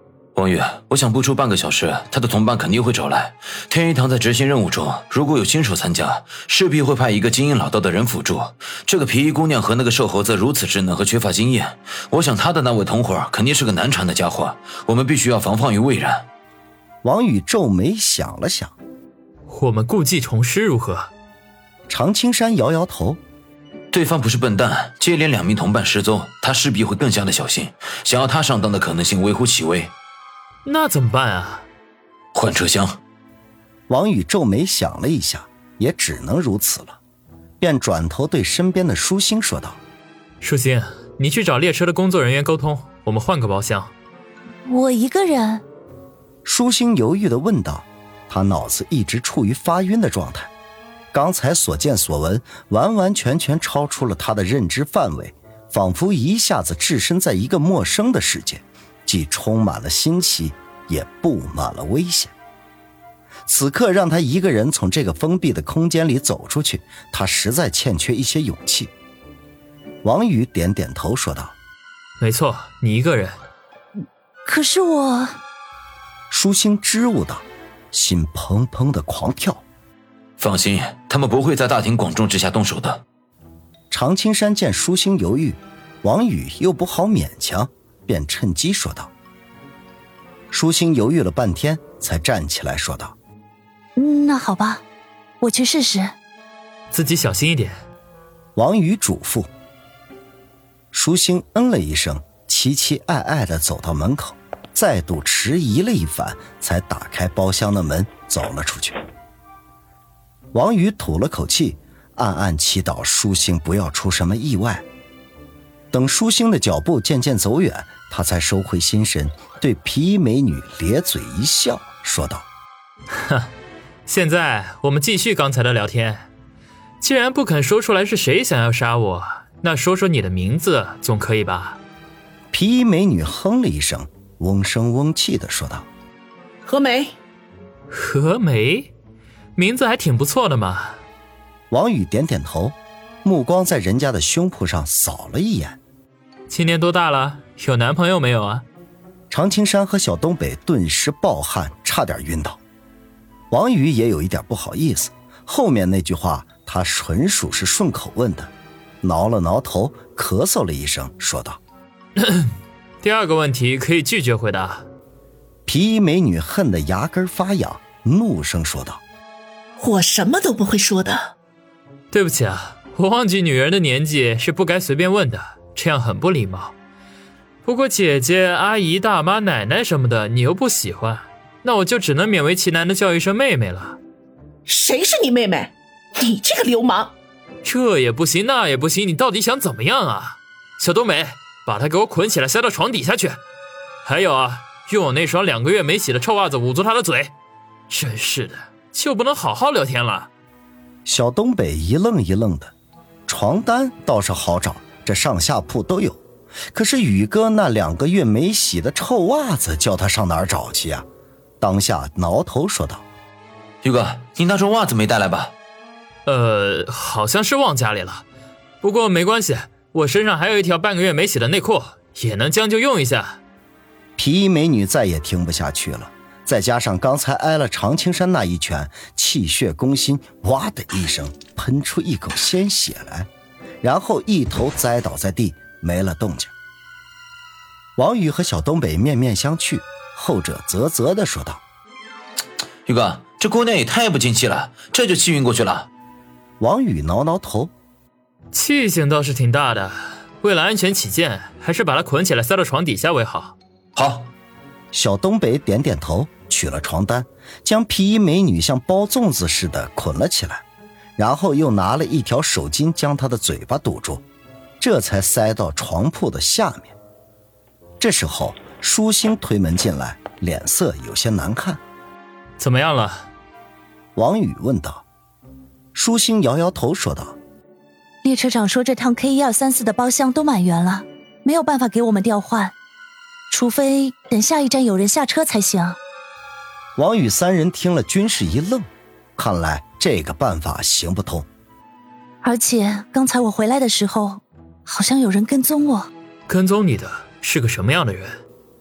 王宇，我想不出半个小时，他的同伴肯定会找来。天一堂在执行任务中，如果有新手参加，势必会派一个经验老道的人辅助。这个皮衣姑娘和那个瘦猴子如此稚嫩和缺乏经验，我想他的那位同伙肯定是个难缠的家伙。我们必须要防范于未然。”王宇皱眉想了想：“我们故技重施如何？”常青山摇摇头。对方不是笨蛋，接连两名同伴失踪，他势必会更加的小心，想要他上当的可能性微乎其微。那怎么办啊？换车厢。王宇皱眉想了一下，也只能如此了，便转头对身边的舒心说道：“舒心，你去找列车的工作人员沟通，我们换个包厢。”我一个人。舒心犹豫的问道，他脑子一直处于发晕的状态。刚才所见所闻，完完全全超出了他的认知范围，仿佛一下子置身在一个陌生的世界，既充满了新奇，也布满了危险。此刻让他一个人从这个封闭的空间里走出去，他实在欠缺一些勇气。王宇点点头说道：“没错，你一个人。可是我……”舒心支吾道，心砰砰的狂跳。放心，他们不会在大庭广众之下动手的。常青山见舒心犹豫，王宇又不好勉强，便趁机说道。舒心犹豫了半天，才站起来说道：“那好吧，我去试试。自己小心一点。”王宇嘱咐。舒心嗯了一声，期期艾艾的走到门口，再度迟疑了一番，才打开包厢的门走了出去。王宇吐了口气，暗暗祈祷舒心不要出什么意外。等舒心的脚步渐渐走远，他才收回心神，对皮衣美女咧嘴一笑，说道：“哼，现在我们继续刚才的聊天。既然不肯说出来是谁想要杀我，那说说你的名字总可以吧？”皮衣美女哼了一声，嗡声嗡气的说道：“何梅，何梅，名字还挺不错的嘛。”王宇点点头，目光在人家的胸脯上扫了一眼。今年多大了？有男朋友没有啊？常青山和小东北顿时暴汗，差点晕倒。王宇也有一点不好意思，后面那句话他纯属是顺口问的，挠了挠头，咳嗽了一声，说道：“ 第二个问题可以拒绝回答。”皮衣美女恨得牙根发痒，怒声说道：“我什么都不会说的。”对不起啊，我忘记女人的年纪是不该随便问的。这样很不礼貌。不过姐姐、阿姨、大妈、奶奶什么的，你又不喜欢，那我就只能勉为其难的叫一声妹妹了。谁是你妹妹？你这个流氓！这也不行，那也不行，你到底想怎么样啊？小冬梅，把她给我捆起来，塞到床底下去。还有啊，用我那双两个月没洗的臭袜子捂住她的嘴。真是的，就不能好好聊天了？小东北一愣一愣的，床单倒是好找。这上下铺都有，可是宇哥那两个月没洗的臭袜子，叫他上哪儿找去呀？当下挠头说道：“宇哥，你那双袜子没带来吧？”“呃，好像是忘家里了，不过没关系，我身上还有一条半个月没洗的内裤，也能将就用一下。”皮衣美女再也听不下去了，再加上刚才挨了常青山那一拳，气血攻心，哇的一声喷出一口鲜血来。然后一头栽倒在地，没了动静。王宇和小东北面面相觑，后者啧啧的说道：“宇哥，这姑娘也太不争气了，这就气晕过去了。”王宇挠挠头，气性倒是挺大的。为了安全起见，还是把她捆起来塞到床底下为好。好，小东北点点头，取了床单，将皮衣美女像包粽子似的捆了起来。然后又拿了一条手巾将她的嘴巴堵住，这才塞到床铺的下面。这时候，舒心推门进来，脸色有些难看。怎么样了？王宇问道。舒心摇摇头说道：“列车长说这趟 K 一二三四的包厢都满员了，没有办法给我们调换，除非等下一站有人下车才行。”王宇三人听了，均是一愣，看来。这个办法行不通，而且刚才我回来的时候，好像有人跟踪我。跟踪你的是个什么样的人？